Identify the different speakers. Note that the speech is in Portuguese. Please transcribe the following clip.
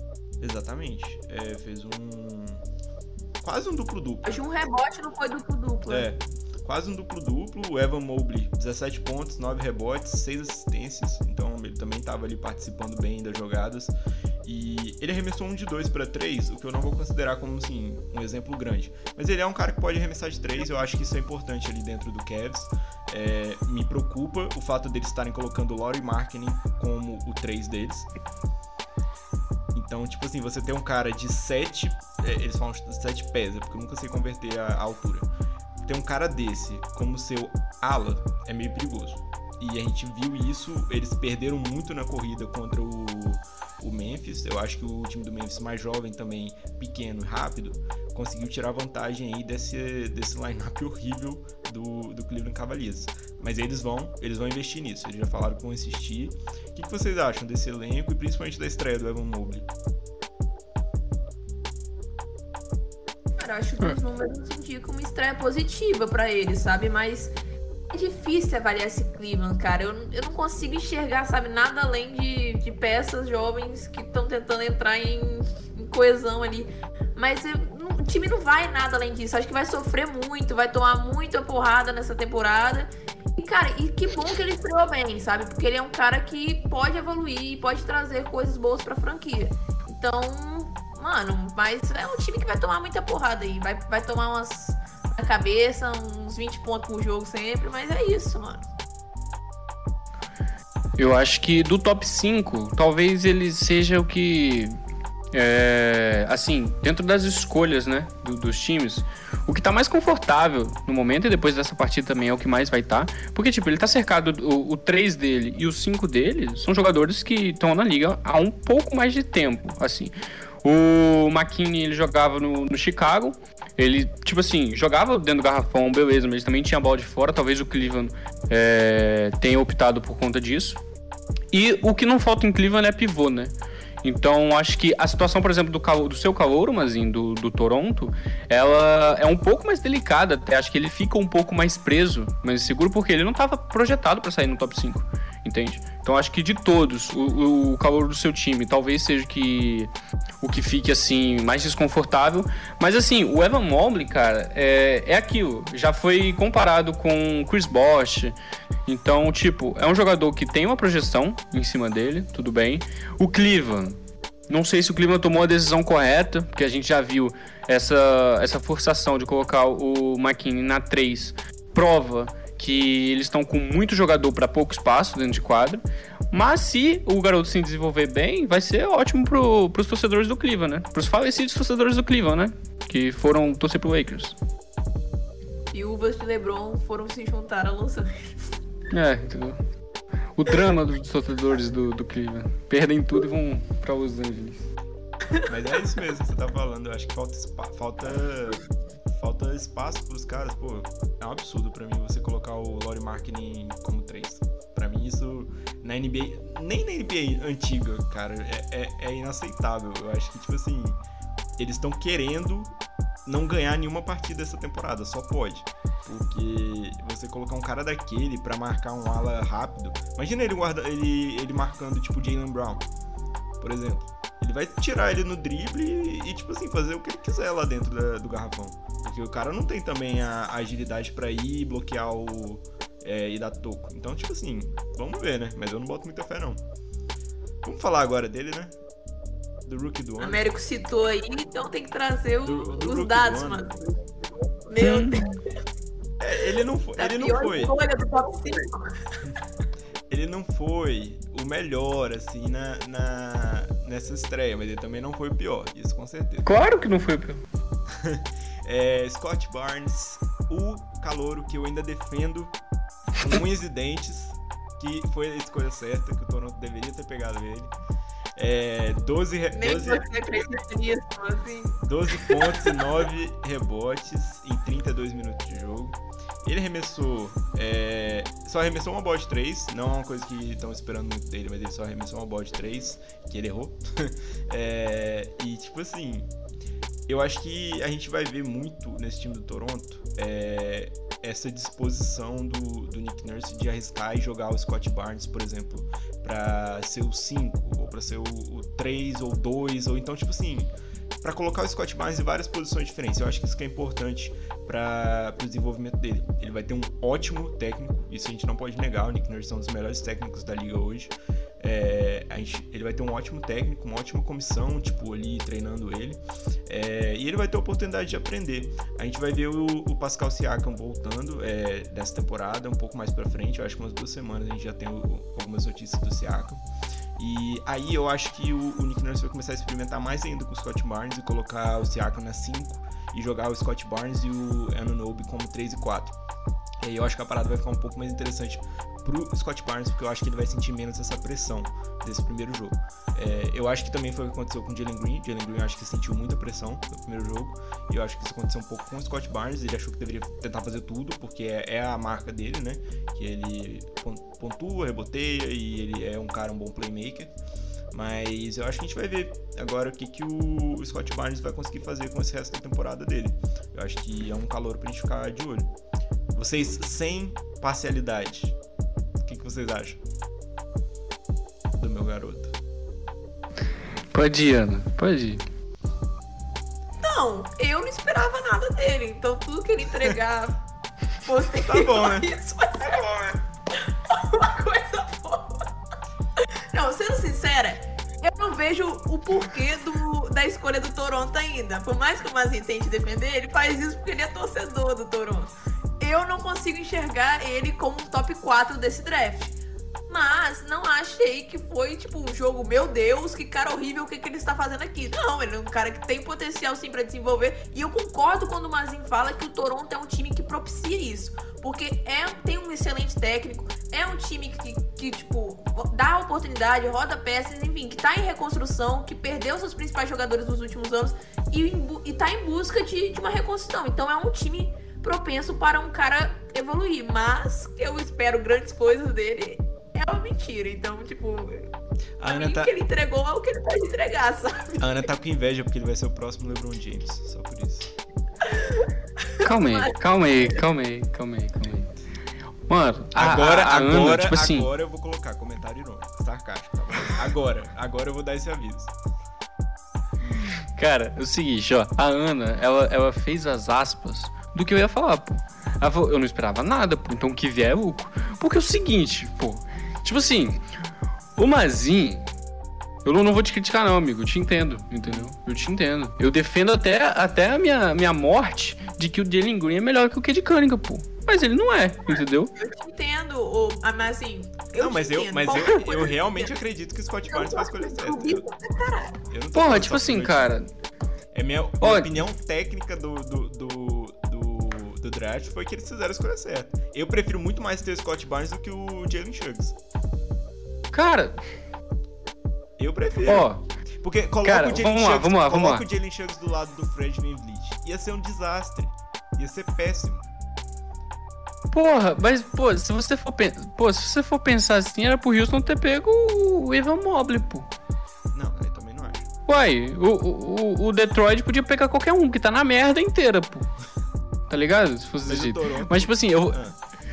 Speaker 1: Exatamente. É, fez um. Quase um duplo-duplo.
Speaker 2: Hoje um rebote não foi duplo duplo.
Speaker 1: É, quase um duplo-duplo. O Evan Mobley, 17 pontos, 9 rebotes, 6 assistências. Então ele também estava ali participando bem das jogadas. E ele arremessou um de 2 para 3, o que eu não vou considerar como assim, um exemplo grande. Mas ele é um cara que pode arremessar de 3, eu acho que isso é importante ali dentro do Cavs. É, me preocupa o fato deles estarem colocando o Laurie Marketing como o 3 deles. Então, tipo assim, você tem um cara de 7. eles falam 7 pés, é porque eu nunca sei converter a, a altura. Ter um cara desse como seu ala é meio perigoso. E a gente viu isso, eles perderam muito na corrida contra o, o Memphis. Eu acho que o time do Memphis mais jovem também, pequeno e rápido, conseguiu tirar vantagem aí desse, desse line-up horrível do, do Cleveland Cavaliers. Mas eles vão, eles vão investir nisso. Eles já falaram que vão insistir. O que, que vocês acham desse elenco e principalmente da estreia do Evan Mobley?
Speaker 2: Cara, acho que os números indicam uma estreia positiva pra ele, sabe? Mas é difícil avaliar esse Cleveland, cara. Eu, eu não consigo enxergar, sabe, nada além de, de peças jovens que estão tentando entrar em, em coesão ali. Mas o time não vai nada além disso. Acho que vai sofrer muito, vai tomar muita porrada nessa temporada. E, cara, e que bom que ele estreou bem, sabe? Porque ele é um cara que pode evoluir, pode trazer coisas boas pra franquia. Então, mano, mas é um time que vai tomar muita porrada aí. Vai, vai tomar umas na cabeça, uns 20 pontos por jogo sempre, mas é isso, mano.
Speaker 3: Eu acho que do top 5, talvez ele seja o que é, assim, dentro das escolhas, né, do, dos times, o que tá mais confortável no momento e depois dessa partida também é o que mais vai estar, tá, porque, tipo, ele tá cercado, o, o 3 dele e o 5 dele são jogadores que estão na liga há um pouco mais de tempo, assim. O McKinney, ele jogava no, no Chicago, ele, tipo assim, jogava dentro do garrafão, beleza, mas ele também tinha a bola de fora, talvez o Cleveland é, tenha optado por conta disso. E o que não falta em Cleveland é pivô, né? Então, acho que a situação, por exemplo, do, do seu calor, mas do, do Toronto, ela é um pouco mais delicada. Até acho que ele fica um pouco mais preso, mas seguro, porque ele não estava projetado para sair no top 5, entende? Então, acho que de todos, o, o calor do seu time talvez seja que o que fique assim mais desconfortável. Mas assim, o Evan Mobley, cara, é, é aquilo. Já foi comparado com Chris Bosh. Então, tipo, é um jogador que tem uma projeção em cima dele, tudo bem. O Cleveland, não sei se o Cleveland tomou a decisão correta, porque a gente já viu essa, essa forçação de colocar o McKinney na 3. Prova que eles estão com muito jogador para pouco espaço dentro de quadra. Mas se o garoto se desenvolver bem, vai ser ótimo pro, pros torcedores do Cleveland, né? Pros falecidos torcedores do Cleveland, né? Que foram torcer pro Lakers.
Speaker 2: Viúvas de LeBron foram se juntar a Los Angeles.
Speaker 3: É, entendeu? O drama dos torcedores do, do Cleveland. Perdem tudo e vão pra Los Angeles.
Speaker 1: Mas é isso mesmo que você tá falando. Eu acho que falta, falta falta espaço pros caras. Pô, é um absurdo para mim você colocar o Laurie Marketing como 3. Para mim, isso na NBA, nem na NBA antiga, cara, é, é, é inaceitável. Eu acho que, tipo assim, eles estão querendo não ganhar nenhuma partida essa temporada, só pode. Porque você colocar um cara daquele para marcar um ala rápido. Imagina ele, guarda, ele, ele marcando tipo Jalen Brown, por exemplo. Ele vai tirar ele no drible e, e, tipo assim, fazer o que ele quiser lá dentro da, do garrafão. Porque o cara não tem também a, a agilidade para ir e bloquear o. É, e dar toco. Então, tipo assim, vamos ver, né? Mas eu não boto muita fé, não. Vamos falar agora dele, né? Do Rookie do ano.
Speaker 2: Américo citou aí, então tem que trazer o, do, do os dados, mano. Meu Deus.
Speaker 1: É, ele não foi. Tá ele não foi. ele não foi o melhor, assim, na, na, nessa estreia, mas ele também não foi o pior, isso com certeza.
Speaker 3: Claro que não foi o pior.
Speaker 1: É, Scott Barnes, o calouro que eu ainda defendo com unhas e dentes, que foi a escolha certa, que o Toronto deveria ter pegado ele. É, 12, re... 12... Nisso, assim. 12 pontos e 9 rebotes em 32 minutos de jogo. Ele arremessou. É, só arremessou uma bola de 3. Não é uma coisa que estão esperando muito dele, mas ele só arremessou uma bola de 3, que ele errou. é, e tipo assim, eu acho que a gente vai ver muito nesse time do Toronto é, essa disposição do, do, Nick Nurse de arriscar e jogar o Scott Barnes, por exemplo, para ser o 5, ou para ser o, 3 ou 2, ou então, tipo assim, para colocar o Scott Barnes em várias posições diferentes. Eu acho que isso que é importante para o desenvolvimento dele. Ele vai ter um ótimo técnico, isso a gente não pode negar. O Nick Nurse é um dos melhores técnicos da liga hoje. É, gente, ele vai ter um ótimo técnico, uma ótima comissão, tipo, ali treinando ele. É, e ele vai ter a oportunidade de aprender. A gente vai ver o, o Pascal Siakam voltando é, dessa temporada, um pouco mais pra frente. Eu acho que umas duas semanas a gente já tem o, algumas notícias do Siakam. E aí eu acho que o, o, Nick Nurse vai começar a experimentar mais ainda com o Scott Barnes e colocar o Siakam na 5 e jogar o Scott Barnes e o Anunoby como 3 e 4. E aí eu acho que a parada vai ficar um pouco mais interessante pro Scott Barnes, porque eu acho que ele vai sentir menos essa pressão desse primeiro jogo. É, eu acho que também foi o que aconteceu com o Jalen Green. Jalen Green eu acho que sentiu muita pressão no primeiro jogo. E eu acho que isso aconteceu um pouco com o Scott Barnes. Ele achou que deveria tentar fazer tudo, porque é, é a marca dele, né? Que ele pontua, reboteia e ele é um cara, um bom playmaker. Mas eu acho que a gente vai ver agora o que, que o Scott Barnes vai conseguir fazer com esse resto da temporada dele. Eu acho que é um calor pra gente ficar de olho. Vocês sem parcialidade, que, que vocês acham do meu garoto?
Speaker 3: Pode ir, Ana. Pode ir.
Speaker 2: Não, eu não esperava nada dele. Então tudo que ele entregar fosse
Speaker 1: tá bom, né? Isso vai ser tá bom, né?
Speaker 2: uma coisa boa. Não, sendo sincera, eu não vejo o porquê do, da escolha do Toronto ainda. Por mais que o Mazinho tente defender, ele faz isso porque ele é torcedor do Toronto eu não consigo enxergar ele como um top 4 desse draft. Mas não achei que foi, tipo, um jogo, meu Deus, que cara horrível, o que, que ele está fazendo aqui? Não, ele é um cara que tem potencial sim para desenvolver. E eu concordo quando o Mazin fala que o Toronto é um time que propicia isso. Porque é, tem um excelente técnico, é um time que, que, tipo, dá oportunidade, roda peças, enfim, que tá em reconstrução, que perdeu seus principais jogadores nos últimos anos e, e tá em busca de, de uma reconstrução. Então é um time propenso para um cara evoluir. Mas eu espero grandes coisas dele. É uma mentira. Então, tipo. A Ana tá... O que ele entregou é o que ele pode entregar, sabe?
Speaker 1: A Ana tá com inveja porque ele vai ser o próximo LeBron James. Só por isso.
Speaker 3: Calma aí, calma aí, calma aí, calma aí, calma aí. Mano,
Speaker 1: agora, a, a agora, Ana, tipo assim... agora eu vou colocar comentário irônico, sarcástico, tá bom? Agora, agora eu vou dar esse aviso.
Speaker 3: Cara, é o seguinte, ó, a Ana, ela, ela fez as aspas do que eu ia falar, pô. Ela falou, eu não esperava nada, pô, então o que vier é lucro. Porque é o seguinte, pô, tipo assim, o Mazin, eu não, não vou te criticar não, amigo, eu te entendo, entendeu? Eu te entendo. Eu defendo até, até a minha, minha morte de que o Jalen Green é melhor que o Cade Cunningham, pô. Mas ele não é, entendeu?
Speaker 2: Eu te entendo, mas assim.
Speaker 1: Eu não, mas eu, mas eu, eu realmente acredito que o Scott Barnes vai escolher certo. Eu,
Speaker 3: eu Porra, tipo assim, cara.
Speaker 1: É minha, minha opinião técnica do, do, do draft foi que eles fizeram a escolha certa. Eu prefiro muito mais ter o Scott Barnes do que o Jalen Suggs.
Speaker 3: Cara.
Speaker 1: Eu prefiro. Ó. Porque coloca cara, o Jalen Suggs, vamos lá, vamos lá. o Jalen Suggs do lado do Fred Van Ia ser um desastre. Ia ser péssimo.
Speaker 3: Porra, mas, pô, se você for, pô, se você for pensar assim, era pro Houston ter pego o Evan Mobley, pô.
Speaker 1: Não, eu também não acho.
Speaker 3: Uai, o, o, o Detroit podia pegar qualquer um, que tá na merda inteira, pô. Tá ligado? Se fosse desse jeito. Mas, tipo assim, eu. Ah.